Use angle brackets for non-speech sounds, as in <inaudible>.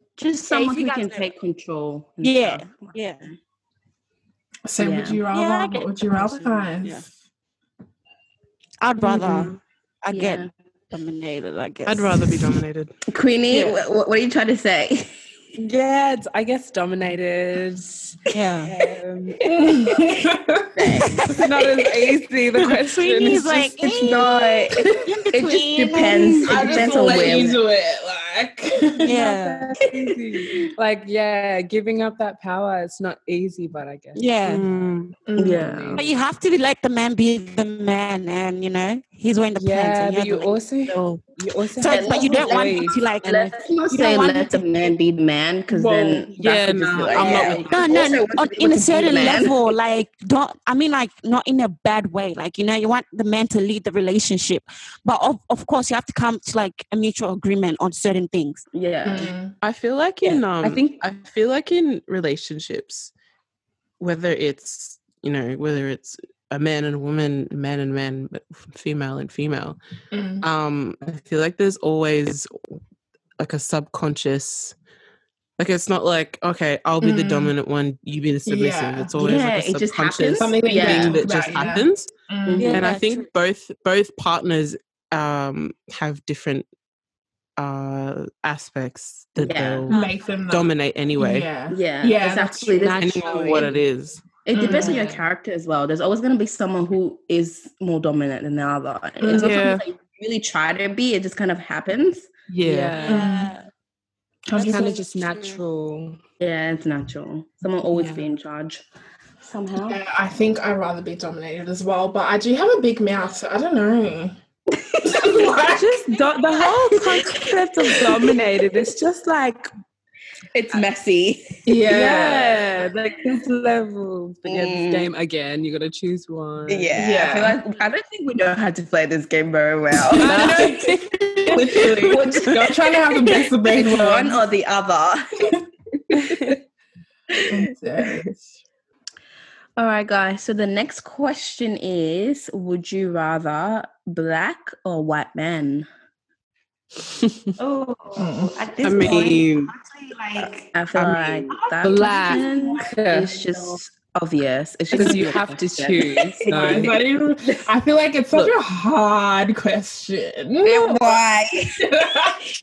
Just Yeah, if someone you who guys can know- take control. and Yeah. stuff. yeah. So would Yeah. you rather Yeah, I get what would you that rather guys? person, yeah. I'd rather I Yeah. get dominated. I guess I'd rather <laughs> be <laughs> dominated. Queenie, Yeah. wh- wh- what, are you trying to say? Yeah, it's, I guess <laughs> dominated. Yeah, Um, it's not as easy. The question Queenie's is like <laughs> It's not. It in <laughs> it between. just depends. It depends on where. do it. Like Yeah, just, <laughs> like yeah, giving up that power. It's not easy, but I guess. yeah. Mm. Yeah. But you have to let the man be the man, and you know he's wearing the pants. Yeah, and but you're you the- also so, you also so have but you to don't want wait. to like. Let's not You don't say want let to- the man be the man, because then that Yeah, could just no, be like, I'm not yeah, with you No, no, also no, want on, to be able to in a be the certain man. level, like don't. I mean, like not in a bad way. Like you know, you want the man to lead the relationship, but of, of course, you have to come to like a mutual agreement on certain things. Mm. Yeah. Mm, I feel like in um, I think- think I feel like in relationships, whether it's you know whether it's a man and a woman, man and man, but <laughs> female and female, Mm. um, I feel like there's always like a subconscious. Like it's not like okay, I'll be the Mm. dominant one, you be the submissive. Yeah. It's always Yeah, like a it just subconscious happens. Something that you Yeah. thing talked that about, just yeah. happens. Mm. Yeah, Mm-hmm. and I that's think true. both both partners um, have different uh, aspects that Yeah. they'll Make them that. dominate anyway, Yeah. Yeah. Yeah, that's Exactly. true. That's depending on true. what it is. It depends on your Mm. character as well. There's always going to be someone who is more dominant than the other. It's not Mm, Yeah. something that you really try to be. It just kind of happens. <laughs> Yeah, Yeah. That's It's kind so of just true. natural. Yeah, it's natural. Someone always be in charge somehow. Yeah, I think I'd rather be dominated as well, but I do have a big mouth, so I don't <laughs> know. <laughs> Like, just do- the whole concept of dominated. It's just like It's messy. yeah. yeah, like this level. But yeah, Mm. this game again. You got to choose one. Yeah. I feel like I don't think we know how to play this game very <laughs> <laughs> well. No. Literally, we're just You're trying to have the best of <laughs> both it's one worlds. or the other. <laughs> All right, guys. So the next question is: Would you rather black or white men? Oh, Mm. at this I point, mean, actually, like I feel I like that black. question is just obvious. It's just Because a you weird have to question. choose. Guys, So. I, didn't- I feel like it's such a hard question. <laughs> Why?